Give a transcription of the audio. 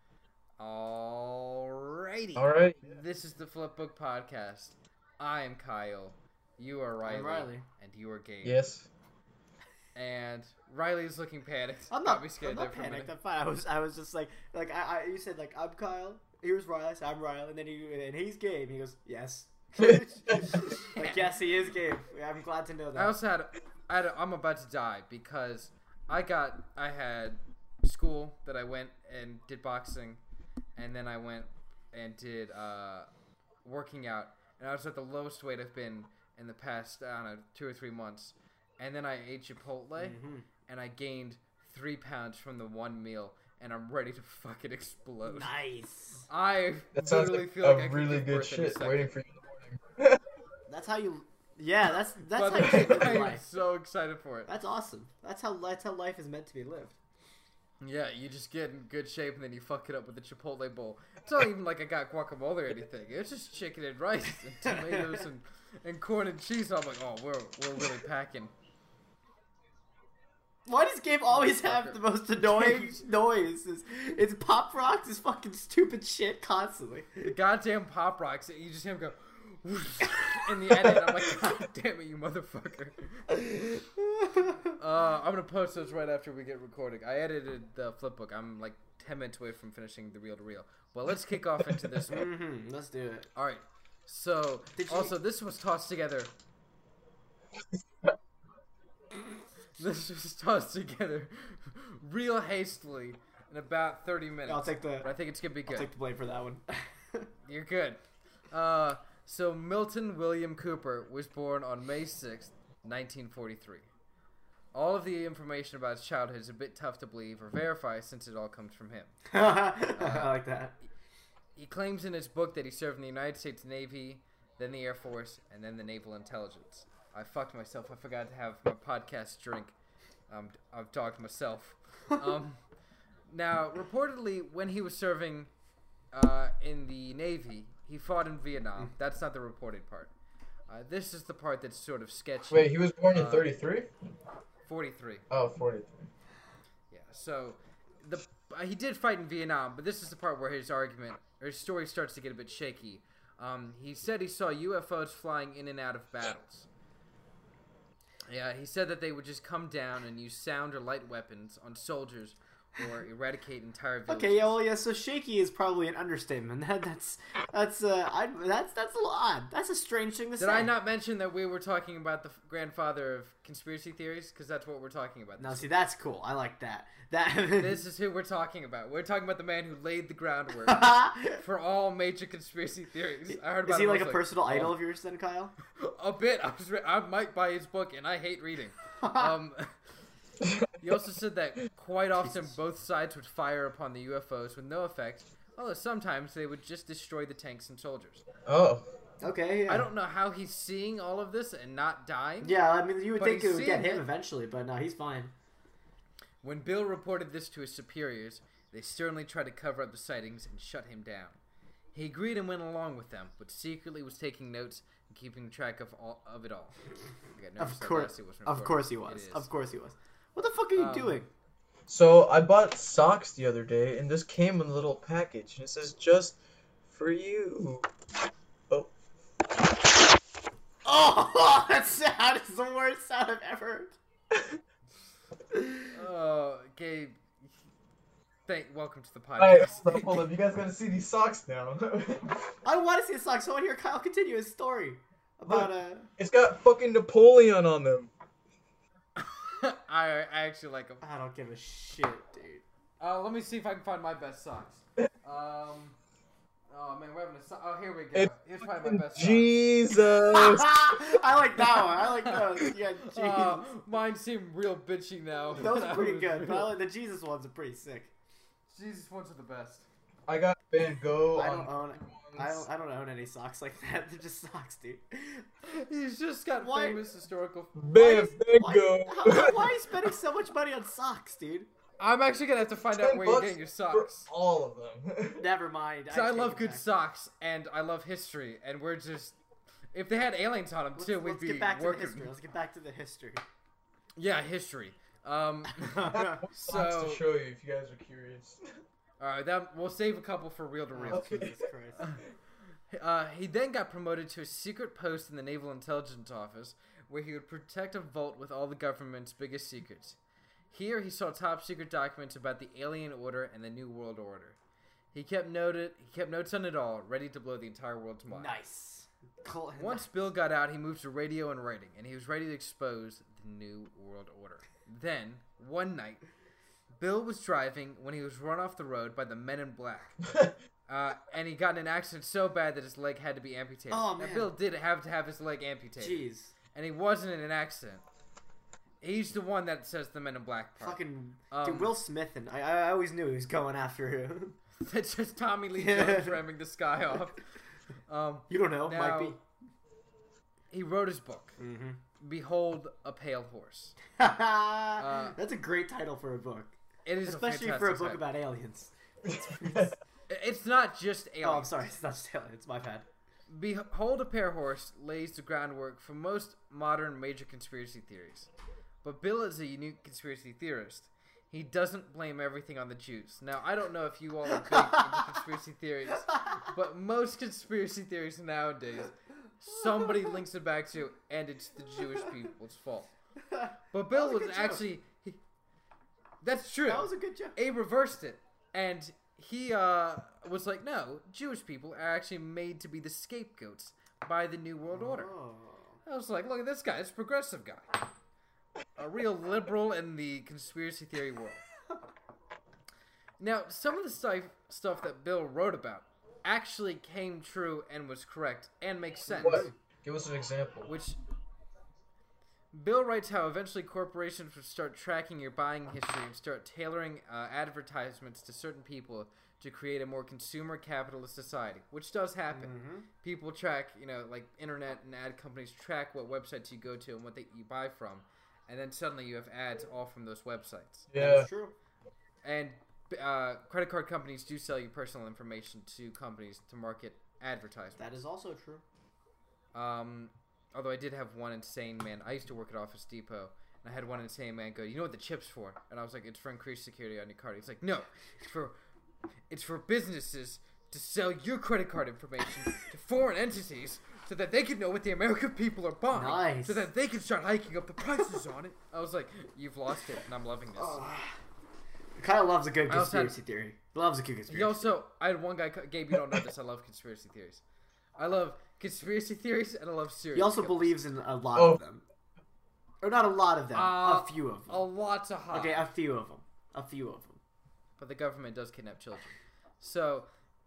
Alrighty. All right. This is the Flipbook Podcast. I am Kyle. You are Riley. I'm Riley. And you are Gabe. Yes. And Riley is looking panicked. I'm Probably not, scared I'm there not for a panicked. I'm minute. fine. I was, I was just like, like I, I you said like I'm Kyle. Here's Riley. I said, I'm Riley, and then he, and he's Gabe. He goes, yes. like yes, he is Gabe. I'm glad to know that. I also had, I had a, I'm about to die because I got, I had school that I went and did boxing, and then I went and did uh, working out, and I was at the lowest weight I've been in the past, I don't know, two or three months, and then I ate Chipotle, Mm. Mm-hmm. and I gained three pounds from the one meal, and I'm ready to fucking explode. nice. I That sounds literally like feel like I a could really do good worse any shit second. waiting for you in the morning. That's how you. Yeah, that's that's But how you should live I'm life. so excited for it. That's awesome. That's how that's how life is meant to be lived. Yeah, you just get in good shape and then you fuck it up with a Chipotle bowl. It's not even like I got guacamole or anything. It's just chicken and rice and tomatoes and, and corn and cheese. I'm like, oh, we're we're really packing. Why does Gabe always have the most annoying noises? It's pop rocks, is fucking stupid shit constantly. The goddamn pop rocks. You just hear him go in the edit. I'm like, god damn it, you motherfucker. Uh, I'm gonna post those right after we get recording. I edited the flipbook. I'm like ten minutes away from finishing the reel to reel. But let's kick off into this one. hmm let's do it. All right. So Did you- also this was tossed together. this was tossed together real hastily in about 30 minutes. I'll take the but I think it's going to be I'll good. take the blame for that one. You're good. Uh, so Milton William Cooper was born on May 6th, 1943. All of the information about his childhood is a bit tough to believe or verify since it all comes from him. I like Uh-huh. that. He claims in his book that he served in the United States Navy, then the Air Force, and then the Naval Intelligence. I fucked myself. I forgot to have my podcast drink. Um, I've dogged myself. Um, now, reportedly, when he was serving uh, in the Navy, he fought in Vietnam. That's not the reported part. Uh, this is the part that's sort of sketchy. Wait, he was born in Uh, 33? 43. Oh, 43. Yeah. So the uh, he did fight in Vietnam, but this is the part where his argument or his story starts to get a bit shaky. Um, he said he saw UFOs flying in and out of battles. Yeah, he said that they would just come down and use sound or light weapons on soldiers or eradicate entire villages. Okay, yeah, well, yeah. So shaky is probably an understatement. That, that's that's uh, I, that's that's a little odd. That's a strange thing to say. Did I not mention that we were talking about the f- grandfather of conspiracy theories? Because that's what we're talking about. Now, see, that's cool. I like that. That this is who we're talking about. We're talking about the man who laid the groundwork for all major conspiracy theories. I heard about is he him, I like a was personal "Oh, idol of yours, then, Kyle? a bit. I was re- I might buy his book, and I hate reading. Um, he also said that quite often both sides would fire upon the UFOs with no effect, although sometimes they would just destroy the tanks and soldiers. Oh. Okay. Yeah. I don't know how he's seeing all of this and not dying. Yeah, I mean, you would But think he's it would get seen him it. eventually, but no, he's fine. When Bill reported this to his superiors, they sternly tried to cover up the sightings and shut him down. He agreed and went along with them, but secretly was taking notes and keeping track of all of it all. I got nervous Of that course, last it was of recorded. course he It was. is. Of course he was. What the fuck are you Um, doing? So I bought socks the other day, and this came in a little package, and it says just for you. Oh, that sound is the worst sound I've ever. heard. Oh, Gabe. Thank. Welcome to the Alright, podcast. hold up, hold up. You guys gotta see these socks now. I want to see a sock. So I want to hear Kyle continue his story about uh. it's got fucking Napoleon on them. I, I actually like him. I don't give a shit, dude. Uh, let me see if I can find my best socks. Um. Oh man, we're having a so- Oh, here we go. It's Here's probably my best socks. Jesus. I like that one. I like those. Yeah, Jesus. Uh, mine seem real bitchy now. those are pretty good. But I Real... like the Jesus ones are pretty sick. Jesus ones are the best. I got Van Gogh I on don't own. I ones. don't, I don't own any socks like that. They're just socks, dude. He's just got Why- famous historical. Van Why, Gogh. how- how- why are you spending so much money on socks, dude? I'm actually gonna have to find out 10 where you're bucks getting your for socks. all of them. Never mind. 'Cause I take love it good back. socks and I love history, and we're just. If they had aliens on them Let's, too, we'd let's be get back working. to the history. Let's get back to the history. Yeah, history. Um, I have more socks So- to show you if you guys are curious. All right, that we'll save a couple for real to real. Okay. Oh, Jesus Christ. Uh, he then got promoted to a secret post in the Naval Intelligence Office, where he would protect a vault with all the government's biggest secrets. Here, he saw top secret documents about the alien order and the New World Order. He kept noted, he kept notes on it all, ready to blow the entire world's mind. Nice. Cool. Once Bill got out, he moved to radio and writing, and he was ready to expose the New World Order. Then, one night, Bill was driving when he was run off the road by the Men in Black. Uh, and he got in an accident so bad that his leg had to be amputated. Oh, Now, man. Bill did have to have his leg amputated, Jeez. and he wasn't in an accident. He's the one that says the Men in Black part. Fucking Um, dude, Will Smith and I, I always knew he was going after him. That's just Tommy Lee Yeah. Jones ramming the sky off. Um, You don't know, Now- might he wrote his book, be. Mm-hmm. "Behold a Pale Horse." That's a great title for a book, It Uh, is a especially for a fantastic book title. about aliens. I- It's not just aliens. Oh, I'm sorry, it's not just aliens. It's my bad. Behold a Pair Horse lays the groundwork for most modern major conspiracy theories. But Bill is a unique conspiracy theorist. He doesn't blame everything on the Jews. Now, I don't know if you all are big into conspiracy theories, but most conspiracy theories nowadays, somebody links it back to, and it's the Jewish people's fault. But Bill was a was, good joke. actually. He, that's true. That was a good joke. A reversed it, and he uh, was like, "No, Jewish people are actually made to be the scapegoats by the New World Order." Oh. I was like, "Look at this guy, this progressive guy, a real liberal in the conspiracy theory world." Now, some of the stif- stuff that Bill wrote about actually came true and was correct and makes sense What? Give us an example. which Bill writes how eventually corporations would start tracking your buying history and start tailoring uh, advertisements to certain people to create a more consumer capitalist society, which does happen. Mm. mm-hmm. People track, you know, like internet and ad companies track what websites you go to and what they, you buy from, and then suddenly you have ads all from those websites. Yeah. That's true. And uh, credit card companies do sell you personal information to companies to market advertisements. That is also true. Um, although I did have one insane man. I used to work at Office Depot, and I had one insane man go, "You know what the chip's for?" And I was like, "It's for increased security on your card." He's like, "No, it's for it's for businesses to sell your credit card information to foreign entities." So that they can know what the American people are buying, Nice. so that they can start hiking up the prices on it. I was like, "You've lost it," and I'm loving this. Oh. Kyle loves a good Oh. I also had- conspiracy theory. Loves a good conspiracy. He also, I had one guy, Gabe. You don't know this. I love conspiracy theories. I love conspiracy theories, and I love serial. He also killers. believes in a lot Oh. of them. Or not a lot of them, Uh, a few of them. a lot to hide. Okay, a few of them. A few of them. but the government does kidnap children. So